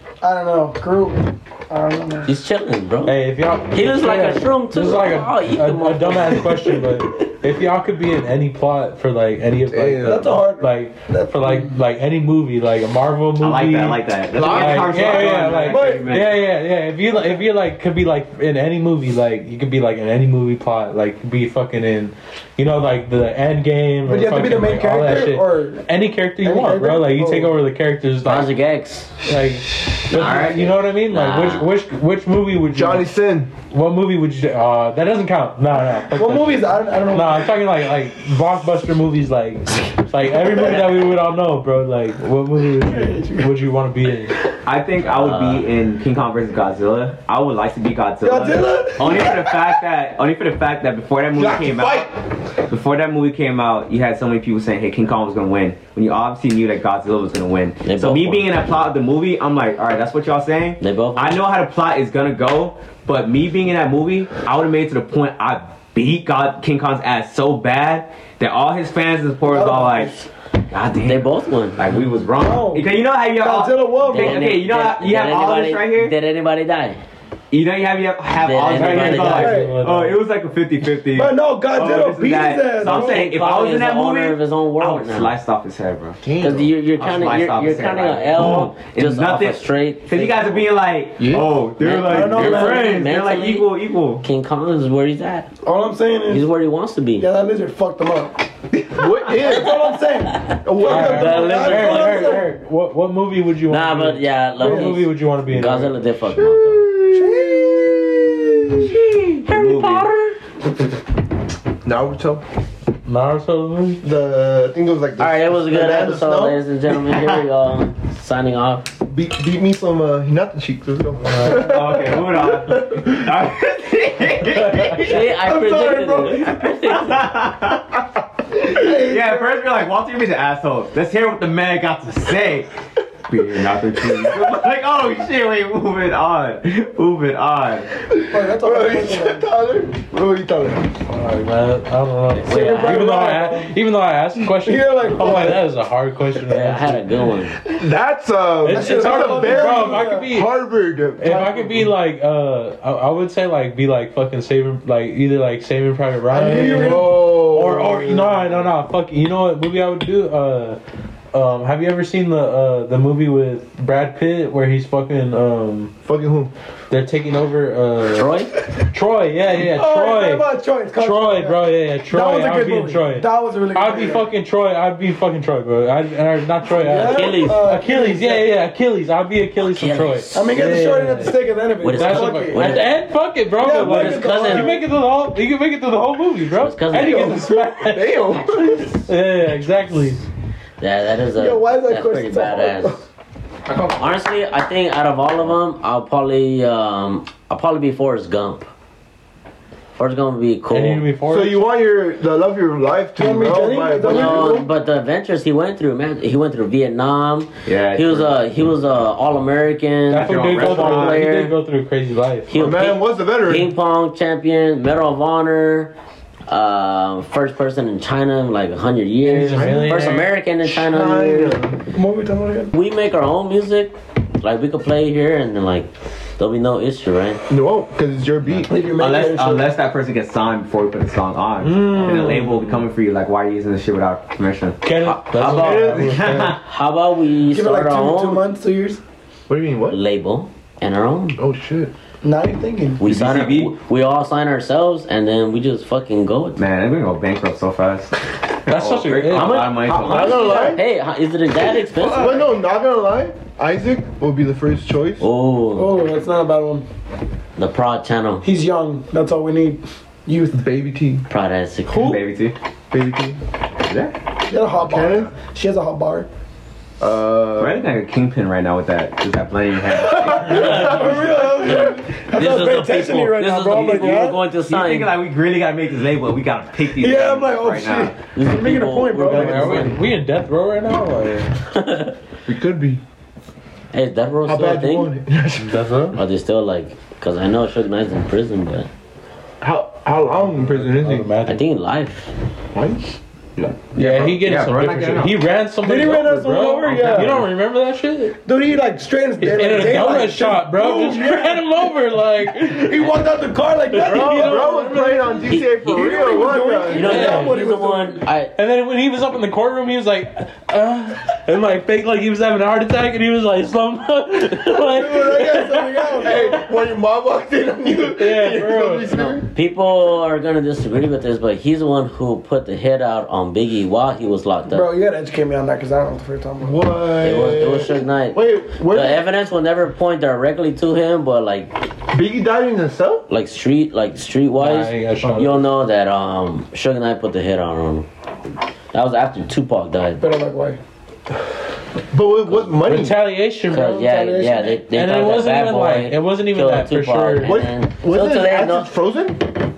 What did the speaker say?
I don't know. Groot. I don't know. He's chilling, bro. Hey, if y'all, He looks like a shroom, too. This is like a, I'll eat a, the a dumbass question, but if y'all could be in any plot for like any of like, Damn. the- That's a hard- like for like like any movie, like a Marvel movie. I like that. I like that. That's Like, what yeah, I'm talking yeah, about. yeah, like, Like, yeah, yeah, yeah. If you like, if you like, could be like in any movie, like you could be like in any movie plot, like be fucking in, you know, like the end game. But or you have to be the fucking, main like, all that character shit. or- any character you Any want, bro. character? Like you take Oh. over the characters, like, Project X. like, Alright. you know what I mean? Like, Nah. which which which movie would you Johnny Sin. what movie would you? Uh, that doesn't count. No, no. fuck What that movies? I don't, I don't know. shit. No, I'm talking like like blockbuster movies, like like every movie that we would all know, bro. Like, what movie would you, would you want to be in? I think I would Uh, be in King Kong versus Godzilla. I would like to be Godzilla. Godzilla? Only for the fact that only for the fact that before that movie Like, came fight. out, before that movie came out, you had so many people saying, "Hey, King Kong was gonna win," when you obviously knew that Godzilla was gonna win. They so both me won. being in a plot of the movie, I'm like, "All right, that's what y'all saying." They both won. I know how the plot is gonna go, but me being in that movie, I would have made it to the point I beat God King Kong's ass so bad that all his fans and supporters all like, "God damn." They both won. Like we was wrong. Oh. No. Because you know how you have Godzilla all, won, okay, bro. okay, you know how Did- you did have all anybody- this right here. Did anybody die? you know you have you have, have Did all this right here. anybody It's all like, die? oh, it was like a 50-50. But no, Oh, Godzilla this is beat his that. ass. So I'm bro. saying, if I Kong was is in that the movie, owner of his own I world would now. sliced off his head, bro. Because you're you're I'll counting slice you're, off you're his head counting like an L boom. It's just off a nothing. straight. Because you guys are being like, oh, they're Man- like I don't know, they're man. friends, they're like Mentally- equal, equal. King Kong is where he's at. All I'm saying He's is, where he wants to be. yeah, that lizard fucked him up. What is? That's all I'm saying. Alright, Welcome alright, to lizard- alright, Godzilla. alright, alright. What what movie would you? Nah, want to but be in? yeah, What movie like would you want to be in? Godzilla did fuck him up. though. Movie. Naruto. Naruto movie. The I think it was like. The, All right, that was a the good Land of episode, Snow. ladies and gentlemen. Here we go. Signing off. Beat, beat me some uh, Hinata cheeks. Let's go. Okay, moving on. See, I I'm sorry, predicted bro. it. I predicted it. yeah, first we're like, Walter, you're being an asshole. Let's hear what the man got to say. Being not the truth. like, oh shit, wait, moving on. Moving on. Bro, That's all Bro, I'm you saying. said Tyler. Bro, you Tyler. Alright, man, I don't know. Wait, I- even though I a- even though I asked the question, You're like, I'm like that is a hard question. I had a good one. That's uh. It's, that's it's hard, a bro. very If I could be Harvard. If I could be like, uh, I, I would say like be like fucking saving, like either like Saving Private Ryan, or or you know, no, no, fuck, you know what movie I would do? Uh, um, have you ever seen the uh the movie with Brad Pitt where he's fucking um Fucking who? they're taking over uh Troy? Troy, yeah, yeah, Oh, it's Troy, about Troy. It's called Troy, bro, yeah, yeah, Troy. That was a I'd good be in movie. Troy. That was a really good I'd be movie. fucking Troy. I'd be fucking Troy, bro. I'd, and I'd not Troy. Yeah, I'd, Achilles. uh, Achilles, yeah, yeah, Achilles. I'd be Achilles, Achilles. from Troy. I mean, get the Yeah. short end of the stick at the end of it. What is That's Fuck what it. At the end, fuck it, bro. But, Yeah, like, what his cousin- You make it through the whole. You can make it through the whole movie, bro. His cousin- And you get the smack. Damn. Yeah, yeah, exactly. Yeah, that is a. Yo, why is that that's pretty question so hard, badass. Honestly, I think out of all of them, I'll probably um, I'll probably be Forrest Gump. Forrest Gump would be cool. And you be forced. So you want your the love of your life to You want me grow Jenny? by Don't you- No, but the adventures he went through, man, he went through Vietnam. Yeah, he was true. a he was a All American. that fool Like did a go restaurant through. He player. did go through a crazy life. He My man was a veteran. ping pong champion, Medal of Honor, um, first person in China in like hundred years, He's a millionaire. first American in China. China. What were we talking about again? We make our own music. Like we could play here and then like there'll be no issue, right? No, because it's your beat. Leave your man there and Unless shit. unless that person gets signed before we put the song on, and the label will be coming for you. Like, why are you using this shit without permission? Can it, How about, about- How about we Give it start like our two, two own months, two years. What do you mean? What? label and our own? Oh shit. Now you're thinking. We sign our, DCB? we all sign ourselves and then we just fucking go with it. Man, they're gonna go bankrupt so fast. that's such a Break- good. a lot of money. How for that. I'm not gonna lie. Hey, how- is it that expensive? But no, not gonna lie. Isaac will be the first choice. Oh, Oh, that's not a bad one. the Prod channel. He's young. That's all we need. Youth. Baby T. Prod has six. Baby T. Baby T. Yeah. She has a hot bar. Cannon? She has a hot bar. Uh. Right like a kingpin right now with that with that blade in your hand. This is not paying the attention to people. you right this now, is bro. the I'm like, people yeah? we're going to You sign. thinking like we really gotta make this label? We gotta pick these. Yeah, labels I'm like, oh right shit. now. This is You're making a people point, we're bro. going to Are we, we in death row right now? Like, We could be. Hey, is that rule How still a bad you want thing? it? death row? Are they still like? Cause I know Suge Knight's in prison, but How how long in prison is he? I Imagine. think in life. Months? Yeah, he getting Yeah, some bro, different like, I shit. know. He ran somebody Did he ran over, us all bro. over? Yeah. You don't remember that shit? Dude, he like straight as In a donut daylight. shop, bro. Boom. Just ran him over, like. He walked out the car like that. Bro, You bro, know? Bro was playing on GTA for real. What? You the- know, Yeah, yeah, what he he's the was doing. one. I And then when he was up in the courtroom, he was like, uh, and like fake like he was having a heart attack, and he was like slum, I like, got something else. Hey, when your mom walked in on you, Yeah, you bro. know, No, people are gonna disagree with this, but he's the one who put the hit out on Biggie while he was locked up. Bro, you gotta educate me on that because I don't know what the first time. What? it was it was Suge Knight. Wait, the where evidence will never point directly to him, but like Biggie died in the cell? like street like street Nah, he got wise, shot. you'll know that um Suge Knight put the hit out on him. That was after Tupac died. But I'm like, why? But with what money? retaliation, bro. Cause yeah, retaliation. yeah, they, they And thought it that wasn't Bad even Boy like- it wasn't even killed that for Tupac, sure. and What, then- was till his today, acid no- frozen?